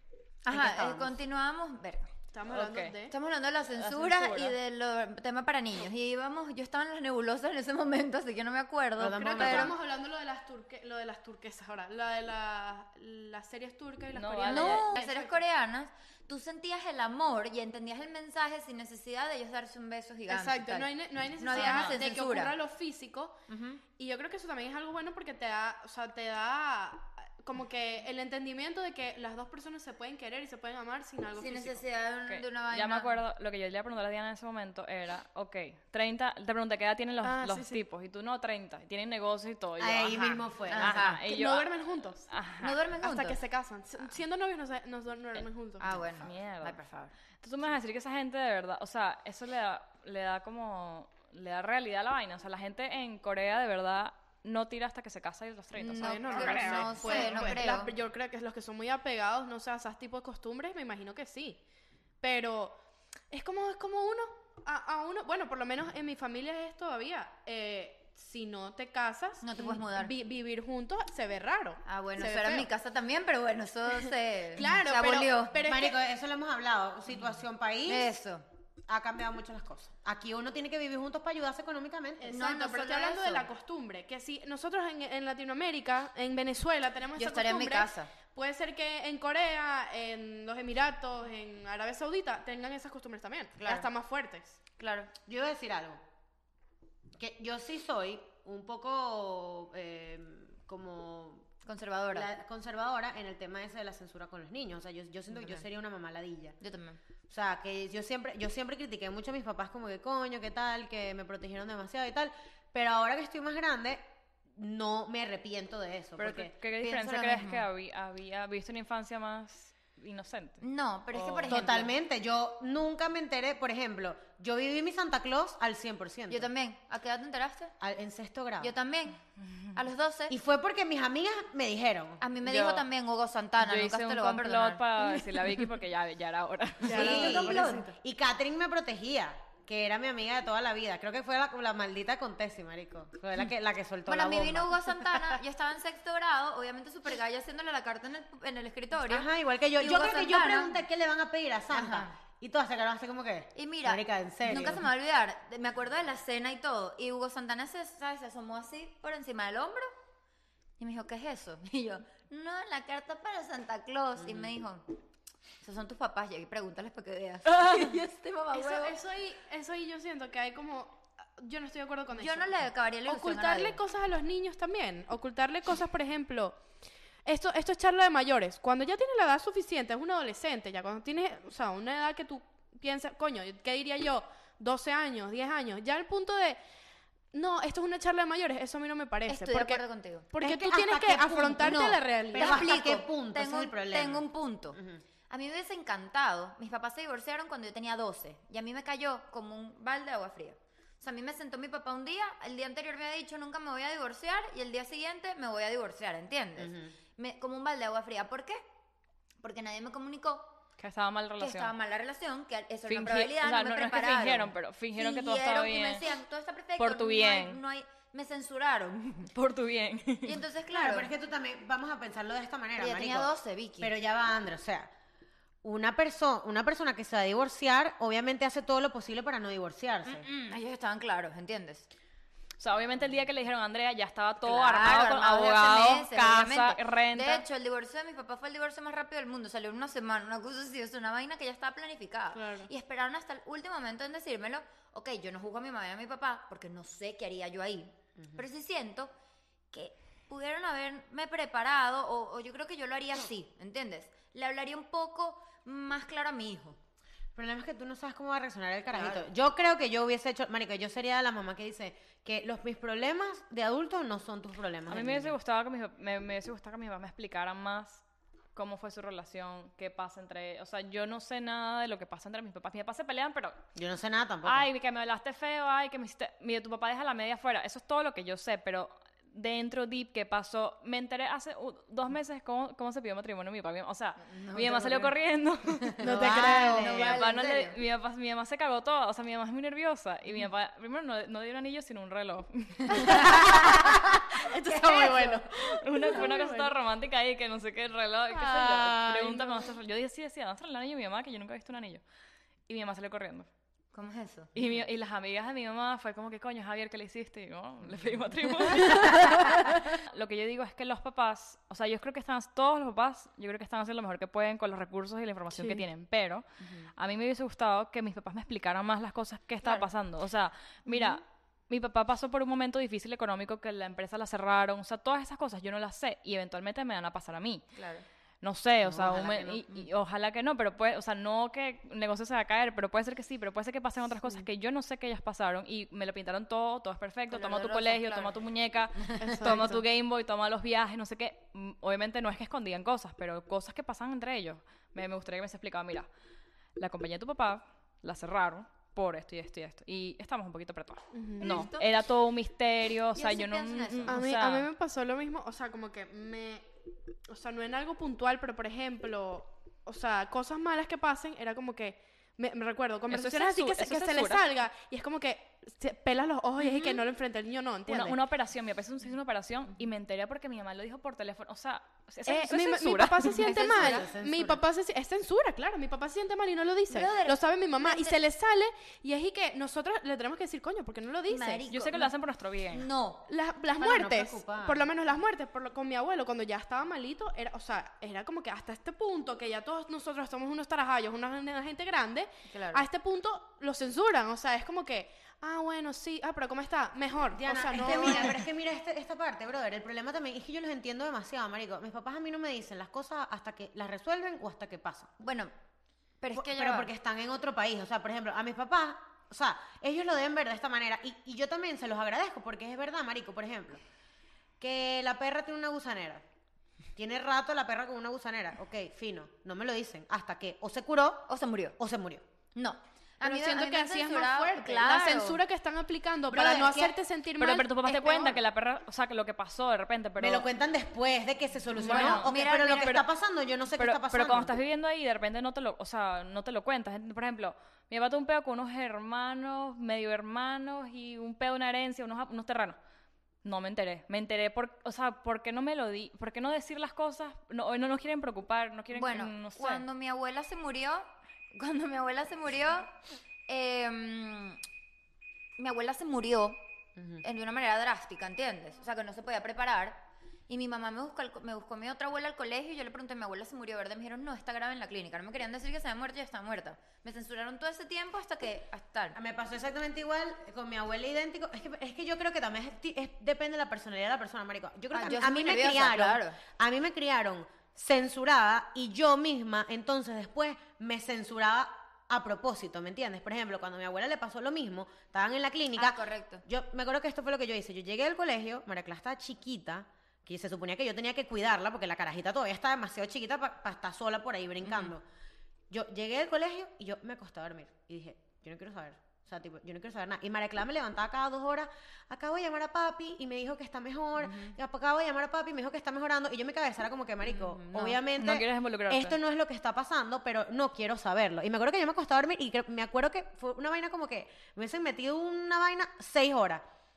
Ajá, eh, estábamos? continuamos. Verga. Estamos hablando Ok. de... Estamos hablando de la censura, censura. y de los temas para niños. Y íbamos, yo estaba en las nebulosas en ese momento, así que no me acuerdo. No, Creo tampoco. que Pero- estábamos hablando lo de las turque, lo de las turquesas ahora, la de la- las series turcas y las No, coreanas. vale. No, las series coreanas, tú sentías el amor y entendías el mensaje sin necesidad de ellos darse un beso gigante. Exacto, tal. no hay, ne- no hay No había necesidad esa de que censura. ocurra lo físico. Y yo creo que eso también es algo bueno porque te da, o sea, te da eh, como que el entendimiento de que las dos personas se pueden querer y se pueden amar sin algo Sin físico. necesidad de, un- Ok, de una vaina. Ya me acuerdo, lo que yo le iba a preguntar a Diana en ese momento era, ok, 30, te pregunté qué edad tienen los, Ah, los sí, sí. tipos, y tú no, 30, y tienen negocios y todo. y yo, Ahí ajá, mismo fue. Ajá, Ajá. y Que yo, ah, no duermen juntos. ajá. No ah, duermen juntos. Hasta que se casan. S- Siendo novios no, se- no duer- no duermen juntos. Ah, bueno. Mierda. Ay, por favor. Entonces tú me vas a decir que esa gente de verdad, o sea, eso le da, le da como, le da realidad a la vaina. O sea, la gente en Corea de verdad no tira hasta que se casa y los 30. o sea, No, Ay, no, no creo- creo. no sé, Pues, no pues, creo. las- yo creo que los que son muy apegados, no sé, a esas tipos de costumbres, me imagino que sí. Pero es como, es como uno, a, a uno, bueno, por lo menos en mi familia es todavía. eh, si no te casas, No te puedes mm, mudar. vi- vivir juntos se ve raro. Ah, bueno, se ve eso era en feo. mi casa también, pero bueno, eso se, Claro, se pero- abolió. pero es Marico, eso lo hemos hablado. Situación país Eso. ha cambiado mucho las cosas. Aquí uno tiene que vivir juntos para ayudarse económicamente. Exacto, no pero estoy solo hablando de eso. la costumbre. Que si nosotros en, en Latinoamérica, en Venezuela, tenemos Yo esa estaría en mi costumbre. casa. Puede ser que en Corea, en los Emiratos, en Arabia Saudita, tengan esas costumbres también. Claro. Hasta más fuertes. Claro. Yo iba a decir algo. Que yo sí soy un poco eh, como Conservadora. la- conservadora en el tema ese de la censura con los niños. O sea, yo, yo siento que yo sería una mamá ladilla. Yo también. O sea, que yo siempre, yo siempre critiqué mucho a mis papás como que coño, qué tal, que me protegieron demasiado y tal. Pero ahora que estoy más grande, no me arrepiento de eso. Pero porque ¿qué, qué diferencia lo crees mismo. que había, había visto una infancia más inocente? No, pero es que, por Oh. ejemplo. totalmente, yo nunca me enteré, por ejemplo, yo viví mi Santa Claus al 100%. Yo también. ¿A qué edad te enteraste? Al- en sexto grado. Yo también. A los 12. y fue porque mis amigas me dijeron. A mí me Yo- dijo también Hugo Santana, Yo nunca hice te un lo voy a perdonar. complot para decirle a Vicky porque ya, ya era hora. Sí, y Catherine me protegía, que era mi amiga de toda la vida. Creo que fue la, la maldita Contesi, marico. Fue la que, la que soltó Bueno, a la mí bomba. vino Hugo Santana, yo estaba en sexto grado, obviamente super gallo haciéndole la carta en el, en el escritorio. Ajá, igual que yo. Y Yo Hugo creo que yo Santana- pregunté qué le van a pedir a Santa. Ajá. Y todas se quedaron así como que. Y mira, Marica, en serio. nunca se me va a olvidar, de- me acuerdo de la cena y todo, y Hugo Santana se, ¿sabes? se asomó así por encima del hombro y me dijo, ¿qué es eso? Y yo, no, la carta para Santa Claus. Y me dijo, esos son tus papás, llegué y pregúntales para que veas. y yo, este mamá Eso, eso, ahí, eso ahí yo siento que hay como... Yo no estoy de acuerdo con eso. Yo no le acabaría la ilusión a Ocultarle nadie. cosas a los niños también. Ocultarle cosas, por ejemplo... Esto, esto es charla de mayores. Cuando ya tienes la edad suficiente, es un adolescente, ya cuando tienes, o sea, una edad que tú piensas, coño, ¿qué diría yo? 12 años, 10 años, ya al punto de, no, esto es una charla de mayores, eso a mí no me parece. Estoy de porque acuerdo contigo. porque Es que tú tienes ¿hasta que qué punto? afrontarte No, a la realidad. Pero Te ¿hasta explico. qué punto? Ese Tengo, es el un- problema. tengo un punto. A mí me hubiese encantado. Mis papás se divorciaron cuando yo tenía 12 y a mí me cayó como un balde de agua fría. O sea, a mí me sentó mi papá un día, el día anterior me había dicho nunca me voy a divorciar y el día siguiente me voy a divorciar, ¿entiendes? Me- como un balde de agua fría. ¿Por qué? Porque nadie me comunicó Que estaba mal que relación. estaba mal la relación, que eso era Fingi- una probabilidad, o sea, no me no- no es que prepararon. fingieron, pero fingieron que todo estaba Fingieron y me bien. decían, todo está perfecto. Por tu no hay- bien. no hay- me censuraron. Por tu bien. Y Claro, entonces, claro, pero es que tú también, vamos a pensarlo de esta manera. Pero ya tenía marico. 12, Vicky. Pero ya va, André, o sea, una, persona una persona que se va a divorciar, obviamente hace todo lo posible para no divorciarse. mm, ellos estaban claros, ¿entiendes? O sea, obviamente el día que le dijeron a Andrea ya estaba todo Claro, armado con armado de hace abogados, meses, casa, obviamente. renta. De hecho, el divorcio de mi papá fue el divorcio más rápido del mundo. Salió en una semana, una cosa así. Es una vaina que ya estaba planificada. Claro. Y esperaron hasta el último momento en decírmelo. Ok, yo no juzgo a mi mamá y a mi papá porque no sé qué haría yo ahí. Pero sí siento que pudieron haberme preparado o, o yo creo que yo lo haría así, ¿entiendes? Le hablaría un poco más claro a mi hijo. El problema es que tú no sabes cómo va a reaccionar el carajito. Yo creo que yo hubiese hecho, marico, yo sería la mamá que dice que los mis problemas de adultos no son tus problemas. A mí de me niño. hubiese gustado que mis, pap- me, me hubiese gustado que mis papás me explicaran más cómo fue su relación, qué pasa entre ellos. O sea, yo no sé nada de lo que pasa entre mis papás. Mis papás se pelean, pero Yo no sé nada tampoco. ay, que me hablaste feo, ay, que me hiciste, mira, tu papá deja la media afuera. Eso es todo lo que yo sé, pero dentro deep qué pasó, me enteré hace uh, dos meses cómo, cómo se pidió matrimonio mi papá. O sea, mi mamá salió corriendo. No te vale, creo. no mi, vale, papá ¿en no le- serio? mi papá- mi mamá se cagó toda, o sea, mi mamá es muy nerviosa y mi papá primero no, no dio un anillo sino un reloj. Esto está muy bueno. Una, fue una cosa toda romántica ahí, que no sé qué reloj, qué sé yo. Ay, Pregunta cuando se- Yo decía, decía, ¿dónde está el anillo de mi mamá? Que yo nunca he visto un anillo. Y mi mamá salió corriendo. ¿Cómo es eso? Y, mi- y las amigas de mi mamá fue como que, coño, Javier, ¿qué le hiciste? Y yo, "Oh, le pedí matrimonio. lo que yo digo es que los papás, o sea, yo creo que están, todos los papás, yo creo que están haciendo lo mejor que pueden con los recursos y la información que Sí. tienen. Pero a mí me hubiese gustado que mis papás me explicaran más las cosas que estaba pasando. O sea, mira, mi papá pasó por un momento difícil económico que la empresa la cerraron. O sea, todas esas cosas yo no las sé y eventualmente me van a pasar a mí. Claro. No sé, o sea, ojalá un me- que no. Mm. y- y ojalá que no, pero puede, o sea, no que el negocio se va a caer, pero puede ser que sí, pero puede ser que pasen otras cosas que yo no sé que ellas pasaron y me lo pintaron todo, todo es perfecto, Color toma de tu rosa, colegio, claro. toma tu muñeca, toma tu Game Boy, toma los viajes, no sé qué. Mm, Obviamente no es que escondían cosas, pero cosas que pasan entre ellos. Me, me gustaría que me se explicaba, mira, la compañía de tu papá la cerraron por esto y esto y esto y estamos un poquito apretados. No, Listo. era todo un misterio, o Yo sea, sí yo no pienso en eso. mm, A o mí, sea, a mí me pasó lo mismo, o sea, como que me... O sea, no en algo puntual, pero por ejemplo, o sea, cosas malas que pasen, era como que... Me me recuerdo, conversaciones así censu- que, se, eso que es se le censura. salga y es como que se pelas los ojos y es y que no lo enfrenta el niño, no, una, ¿entiendes? una operación, mi papá hizo un- se hizo una operación y me enteré porque mi mamá lo dijo por teléfono. O sea, es, es, Eh, eso es mi, mi censura. papá se siente Es censura, mal. es censura. Mi papá se si- es censura, claro. Mi papá se siente mal y no lo dice. Brother, lo sabe mi mamá y mante- se le sale y es y que nosotros le tenemos que decir, coño, porque no lo dice. Marico. Yo sé que lo hacen por nuestro bien. No. Las, las no muertes, preocupar. por lo menos las muertes, por lo- con mi abuelo, cuando ya estaba malito, era, o sea, era como que hasta este punto, que ya todos nosotros somos unos tarajallos, una, una gente grande, Claro. a este punto lo censuran, o sea, es como que, ah, bueno, sí, ah, pero ¿cómo está? Mejor, Diana, o sea, es no... que mira, pero es que mira este- esta parte, brother. El problema también es que yo los entiendo demasiado, marico. Mis papás a mí no me dicen las cosas hasta que las resuelven o hasta que pasan. Bueno, pero es Po- que ya pero va. porque están en otro país. O sea, por ejemplo, a mis papás, o sea, ellos lo deben ver de esta manera. Y, y yo también se los agradezco porque es verdad, marico. Por ejemplo, Que la perra tiene una gusanera. Tiene rato la perra con una gusanera. Ok, fino. No me lo dicen. Hasta que o se curó O se murió. o se murió. No. A Pero mí, me- a siento mí que me han así es más censurado, fuerte. La claro. censura que están aplicando Brother, para no es que- hacerte sentir Pero, mal. pero tu papá es te cuenta peor. que la perra, o sea, que lo que pasó de repente, pero... Me lo cuentan después de que se solucionó. Bueno, Ok, mira, pero lo mira, que pero- está pasando, yo no sé pero, qué está pasando. pero cuando estás viviendo ahí, de repente no te lo, o sea, no te lo cuentas. Por ejemplo, mi papá tuvo un pedo con unos hermanos, medio hermanos y un pedo, una herencia, unos, unos terranos. No me enteré. Me enteré por, o sea, ¿por qué no me lo di? ¿Por qué no decir las cosas? No, o no nos quieren preocupar, no quieren, Bueno, no sé. cuando mi abuela se murió, cuando mi abuela se murió, em, mi abuela se murió en- de una manera drástica, ¿entiendes? O sea, que no se podía preparar. Y mi mamá me buscó, al co- me buscó a mi otra abuela al colegio y yo le pregunté, mi abuela se murió, ¿verdad? Me dijeron, no, está grave en la clínica. No me querían decir que se había muerto y está muerta. Me censuraron todo ese tiempo hasta que... Hasta... Ah, Me pasó exactamente igual con mi abuela idéntico. Es que, es que yo creo que también es ti- es- depende de la personalidad de la persona, marico. Yo creo Ah, que a, yo mí- soy a mí muy me nerviosa, criaron, claro. a mí me criaron censurada y yo misma entonces después me censuraba a propósito, ¿me entiendes? Por ejemplo, cuando a mi abuela le pasó lo mismo, estaban en la clínica. Ah, correcto. Yo me acuerdo que esto fue lo que yo hice. Yo llegué al colegio, María Clara estaba chiquita, que se suponía que yo tenía que cuidarla porque la carajita todavía está demasiado chiquita para estar sola por ahí brincando. Yo llegué al colegio y yo me acosté a dormir. Y dije, yo no quiero saber. O sea, tipo, yo no quiero saber nada. Y María Clara me levantaba cada dos horas. Acabo de llamar a papi y me dijo que está mejor. Acabo de llamar a papi y me dijo que está mejorando. Y yo me cabezara como que, marico, Ujú, no, obviamente. no quieres involucrarte. Esto no es lo que está pasando, pero no quiero saberlo. Y me acuerdo que yo me acostaba a dormir y creo- me acuerdo que fue una vaina como que me hubiesen metido una vaina seis horas.